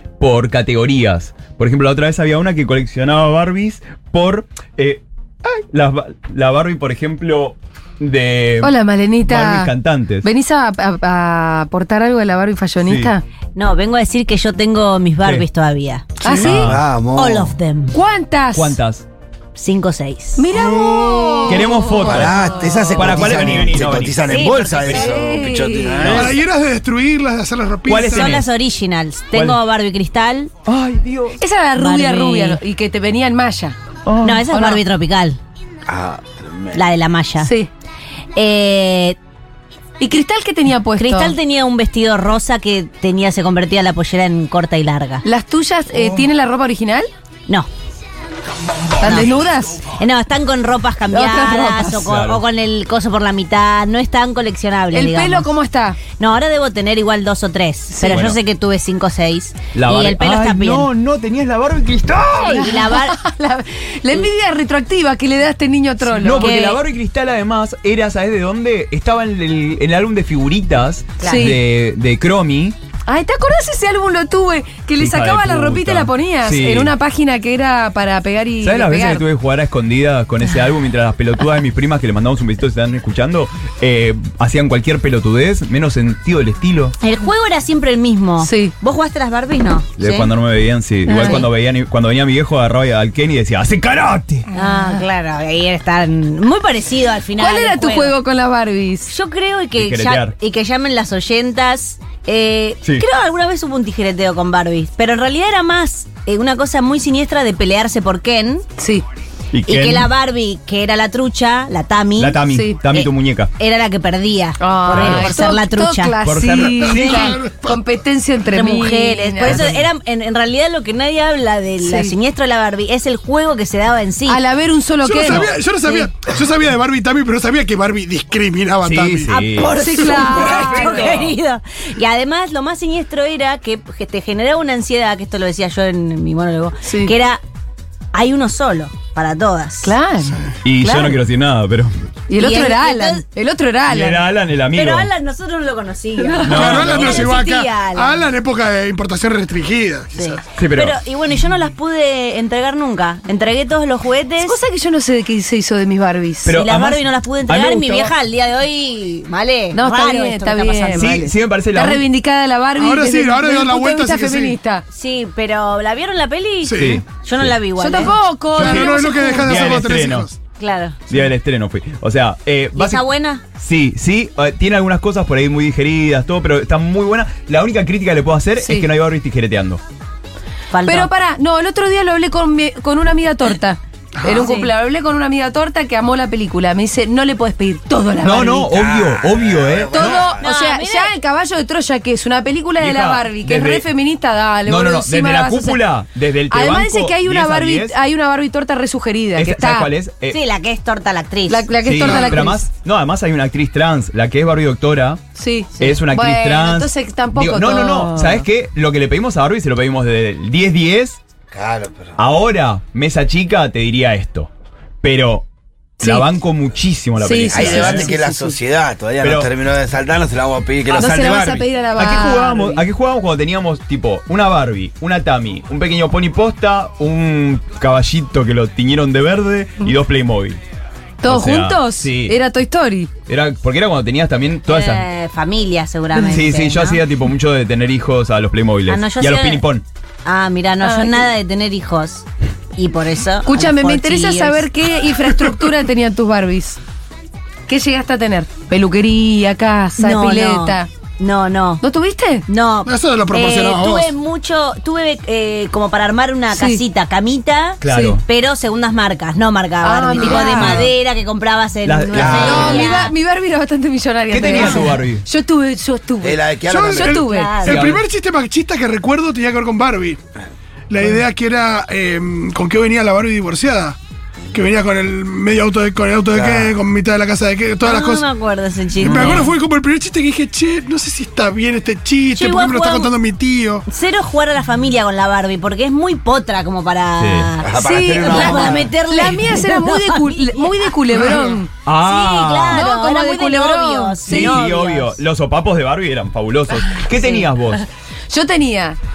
por categorías. Por ejemplo, la otra vez había una que coleccionaba Barbies por. eh, ay, las ba- la, Barbie, por ejemplo, de. Hola, Malenita. Barbies cantantes. ¿Venís a, a- a aportar algo de la Barbie fashionista? No, vengo a decir que yo tengo mis Barbies todavía. ¿Ah, sí? Ah. Vamos. All of them. ¿Cuántas? ¿Cuántas? Cinco o seis. Mirá Oh. vos. Queremos fotos. Pará, esas se Para, ¿cuál cotizan, es? Vení, en, vení, se no, vení. cotizan en Sí, bolsa porque- eso, Sí. pichote. No. Ahora, y eras de destruirlas, de hacerlas ropitas. ¿Cuál es Son tenés? las originals. Tengo ¿Cuál? Barbie Cristal. Ay, Dios. Esa era la rubia, Barbie. rubia, ¿no? y que te venía en malla. Ah. No, esa ¿O es Oh, no? Barbie Tropical. Ah, tremendo. La de la malla. Sí. Eh, ¿Y Cristal qué tenía puesto? Cristal tenía un vestido rosa que tenía, se convertía la pollera en corta y larga. ¿Las tuyas eh, Oh. tienen la ropa original? No. ¿Están desnudas? Eh, No, están con ropas cambiadas ropas. o con, Claro. o con el coso por la mitad. No están coleccionables. ¿El digamos. pelo cómo está? No, ahora debo tener igual dos o tres. pero Bueno. yo sé que tuve cinco o seis. La y Barbie- el pelo Ay, está bien. No, no, tenías la Barbie cristal. Y la bar- La, la envidia retroactiva que le da a este niño trolo. No, porque Que- la Barbie Cristal además era, ¿sabes de dónde? Estaba en el, en el álbum de figuritas Claro. de, de Cromi. Ay, ¿te acordás ese álbum lo tuve? Que le Hija sacaba de la puta. ropita y la ponías Sí. en una página que era para pegar y. ¿Sabes las veces que pegar. tuve que jugar a escondidas con ese álbum mientras las pelotudas de mis primas que le mandamos un besito se están escuchando eh, hacían cualquier pelotudez, menos sentido del estilo? El juego era siempre el mismo. Sí. ¿Vos jugaste las Barbies? No. De cuando no me veían, sí. Igual Ay. cuando veían cuando venía mi viejo agarraba al Kenny y decía, ¡hace karate! Ah, claro, ahí están muy parecido al final. ¿Cuál era del tu juego con las Barbies? Yo creo y que, Tijeretear. ya- y que llamen las oyentas. eh, Sí. Creo que alguna vez hubo un tijereteo con Barbies, pero en realidad era más eh, una cosa muy siniestra de pelearse por Ken. Sí. Y, Y Ken- que la Barbie, que era la trucha, la Tami, La Tami, Sí. Tami tu Eh, muñeca. era la que perdía por, Ay, por ser Ah. todo- la todo trucha. Por ser la- clasista, Sí. Competencia entre, Entre mujeres. Por eso era, en, en realidad lo que nadie habla de la Sí. siniestra de la Barbie es el juego que se daba en sí. Al haber un solo Yo no que. sabía, yo no sabía, yo sabía de Barbie y Tammy, pero no sabía que Barbie discriminaba Sí, a Tammy. sí. Ah, por Sí, supuesto, claro. querido. Y además lo más siniestro era que que te generaba una ansiedad, que esto lo decía yo en mi monólogo, Sí. que era hay uno solo para todas. Claro. Y claro. yo no quiero decir nada, pero. Y el Y otro el- era y Alan. entonces- El otro era Y Alan. era Alan el amigo. Pero Alan nosotros no lo conocíamos. No, claro, no, Alan no, no llegó existía acá. Alan. Alan. época de importación restringida. Sí. quizás. Sí, pero- y bueno, y yo no las pude entregar nunca. Entregué todos los juguetes Cosa que yo no sé de qué se hizo de mis Barbies. Pero- y las además, Barbie no las pude a mí me entregar. Y mi gustaba- vieja al día de hoy, vale, no, está raro bien, esto está que bien. pasando. Sí, sí me parece la Está un- reivindicada la Barbie. Ahora sí, desde- ahora desde dio el la punto de vuelta, vista sí que sí. feminista. Sí, pero ¿la vieron la peli? Sí. Sí. Yo no Sí. la vi igual. Yo ¿eh? tampoco. Claro, no no es lo que sé dejás de Día hacer del con tres estreno. hijos. Claro. Día del estreno fui. O sea, eh, ¿Y está básic- buena? Sí, sí, eh, tiene algunas cosas por ahí muy digeridas, todo, pero está muy buena. La única crítica que le puedo hacer Sí. es que no hay Barbie tijereteando. Faltó. Pero pará, no, el otro día lo hablé con, mi- con una amiga torta. Ah, En un Sí. cumpleaños, hablé con una amiga torta que amó la película. Me dice, no le puedes pedir todo a la No, Barbie. no, obvio, obvio, ¿eh? Todo, No, o sea, mira. ya el caballo de Troya, que es una película de la Vieja, Barbie, que es desde- re feminista, dale. No, no, boludo, no, encima desde la vas a hacer- cúpula, desde el Además tebanco, dice que hay 10 una a Barbie, 10. hay una Barbie torta resugerida, que Esa- está. ¿Sabes cuál es? Eh, sí, la que es torta la actriz. La, la que es sí, torta la pero actriz. además, no, además hay una actriz trans, la que es Barbie Doctora. Sí. Es una actriz Bueno, trans. Entonces tampoco. Digo, no, no, no. todo. ¿Sabes qué? Lo que le pedimos a Barbie se lo pedimos desde el 10-10. Claro, pero. Ahora, mesa chica, te diría esto. Pero la Sí. banco muchísimo la Sí, película. Hay sí, debate sí, que sí, la sí, sí. sociedad todavía Pero- no terminó de saltar, no se la vamos a pedir que No lo se salte la vas a Barbie. pedir a la ¿A Barbie. qué jugábamos? ¿A qué jugábamos cuando teníamos tipo una Barbie, una Tami, un pequeño pony posta, un caballito que lo tiñeron de verde y dos Playmobil? ¿Todos O sea, juntos? sí. Era Toy Story. Era porque era cuando tenías también todas esas. Eh, familia, seguramente. Sí, sí, yo ¿no? hacía tipo mucho de tener hijos a los Playmobiles Ah, no, yo y a los hacía- pinipón. Ah, mira, no, Ah, yo qué- nada de tener hijos. Y por eso. Escúchame, a los me interesa 40 saber qué infraestructura tenían tus Barbies. ¿Qué llegaste a tener? Peluquería, casa, no, pileta. No, no. No. tuviste? No. Eh, Eso lo proporcionaba vos. tuve mucho, tuve eh, como para armar una Sí. casita, camita, Claro. sí, pero segundas marcas, no marca Ah, Barbie, tipo mirá. de madera que comprabas en La- una la- feria. Ah, No, mi, ba- mi Barbie era bastante millonaria. ¿Qué te tenía digo. tu Barbie? Yo tuve, yo tuve. Eh, la de que Yo, hablan el, de- Yo tuve. Claro. el Sí, primer ahora- chiste machista que recuerdo tenía que ver con Barbie. La idea que era eh, con qué venía la Barbie divorciada. Que venía con el medio auto de, con el auto de Claro. qué, con mitad de la casa de qué, todas no, las cosas. Ah, no me acuerdo ese Y chiste. me acuerdo fue como el primer chiste que dije, che, no sé si está bien este chiste, Yo porque igual me lo está jugaba- contando mi tío. Cero jugar a la familia con la Barbie, porque es muy potra como para. Ah, para sí, hacer una la- obra. para meterle. Las mías eran muy de, cul- muy de culebrón. Sí, claro, No, como era de muy de culebrón. novios, Ah. Sí, de novios. obvio. Los sopapos de Barbie eran fabulosos. ¿Qué tenías vos? Yo tenía.